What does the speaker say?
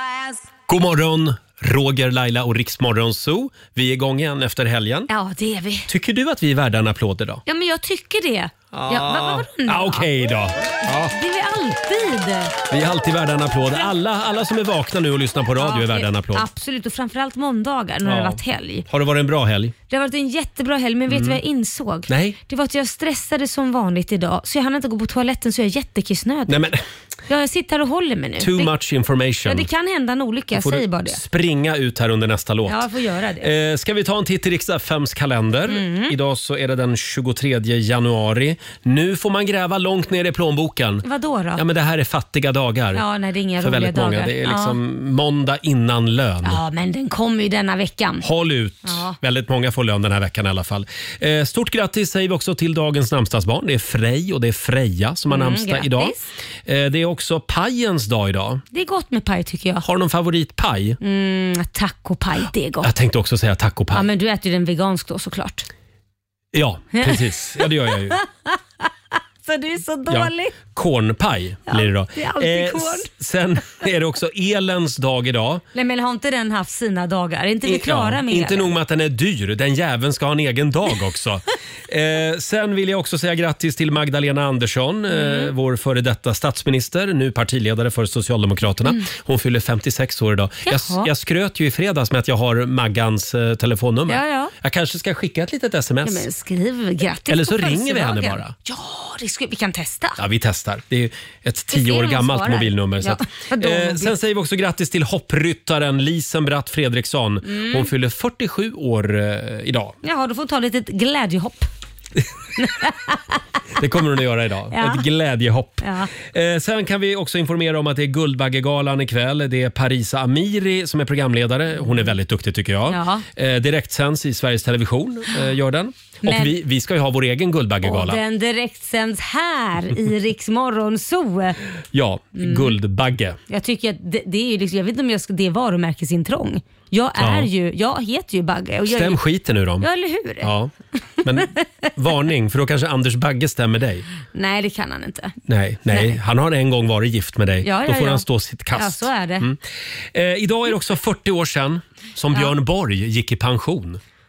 God morgon, Roger, Laila och Riksmorgon Zoo. Vi är igång igen efter helgen. Ja, det är vi. Tycker du att vi är värda en applåd idag? Ja, men jag tycker det. Ja, vad var det nu ah, då? Okej då. Ja, Det är vi alltid. vi är alltid värda en applåd. Alla, alla som är vakna nu och lyssnar på radio är Ja, värda en applåd. Absolut, och framförallt måndagar när det Ja. har varit helg. Har det varit en bra helg? Det har varit en jättebra helg, men vet du vad jag insåg? Mm. Nej. Det var att jag stressade som vanligt idag, så jag hann inte gå på toaletten så jag är jättekissnödig. Nej men, Ja, jag sitter här och håller mig nu. too det, much information. ja, det kan hända en olycka, jag får säger du bara det. springa ut här under nästa låt. Ja, jag får göra det. Eh, ska vi ta en titt i riksdagsfems kalender? Mm. Idag så är det den 23 januari. Nu får man gräva långt ner i plånboken. Vad då? då? Ja, men det här är fattiga dagar. Ja, nej, det är inga för roliga väldigt många. dagar. Det är Ja. liksom måndag innan lön. ja, men den kommer ju denna veckan. Håll ut! Ja. Väldigt många får lön den här veckan i alla fall. Eh, stort grattis säger vi också till dagens namnsdagsbarn. Det är Frej och det är Freja som har Mm, namnsdag grattis. idag. Eh, det är också pajens dag idag. Det är gott med paj tycker jag. Har du någon favoritpaj? Mm, tacopaj, det är gott. Jag tänkte också säga tacopaj. Ja, men du äter ju den vegansk då såklart. Ja, precis. Ja, det gör jag ju. Så du är så Ja. Kornpaj blir det då. Eh, det är alltid korn. s- Sen är det också elens dag idag. Nej men har inte den haft sina dagar? Är inte vi klara Ja, med inte det? nog med att den är dyr, den jäveln ska ha en egen dag också. eh, sen vill jag också säga grattis till Magdalena Andersson, Mm. eh, vår före detta statsminister, nu partiledare för Socialdemokraterna. Hon fyller 56 år idag. Jag, s- Mm. Jaha. jag skröt ju i fredags med att jag har Maggans eh, telefonnummer. Ja, ja. Jag kanske ska skicka ett litet sms. Ja, men skriv grattis Eller så på ringer vi henne födelsedagen. bara. Ja, det ska, vi kan testa. Ja, vi testar. Det är ju ett ser tio år hon gammalt svarar. mobilnummer. Så Ja, att, vadå eh, mobil? sen säger vi också grattis till hoppryttaren Lisen Bratt Fredriksson. Mm. Hon fyller 47 år eh, idag. Jaha, då får du ta ett litet glädjehopp. Det kommer hon att göra idag. Ja. Ett glädjehopp. Ja. Eh, sen kan vi också informera om att det är Guldbaggegalan ikväll. Det är Parisa Amiri som är programledare. Hon är väldigt duktig tycker jag. Ja. Eh, direktsänds i Sveriges Television. Eh, gör den. Men- Och vi, vi ska ju ha vår egen Och Guldbaggegala. den direktsänds här i Rix Morgon Zoo. Ja, Guldbagge. Mm. Jag tycker att det, det är ju liksom, jag vet inte om jag ska, det är varumärkesintrång. Jag är Ja. ju, jag heter ju Bagge. Och jag, Stäm skiten nu dem. Ja, eller hur? Ja, men varning för då kanske Anders Bagge stämmer dig. Nej, det kan han inte. Nej, nej, han har en gång varit gift med dig. Ja, då ja, får ja. han stå sitt kast. Ja, så är det. Eh, idag är det också 40 år sedan som Björn Borg gick i pension.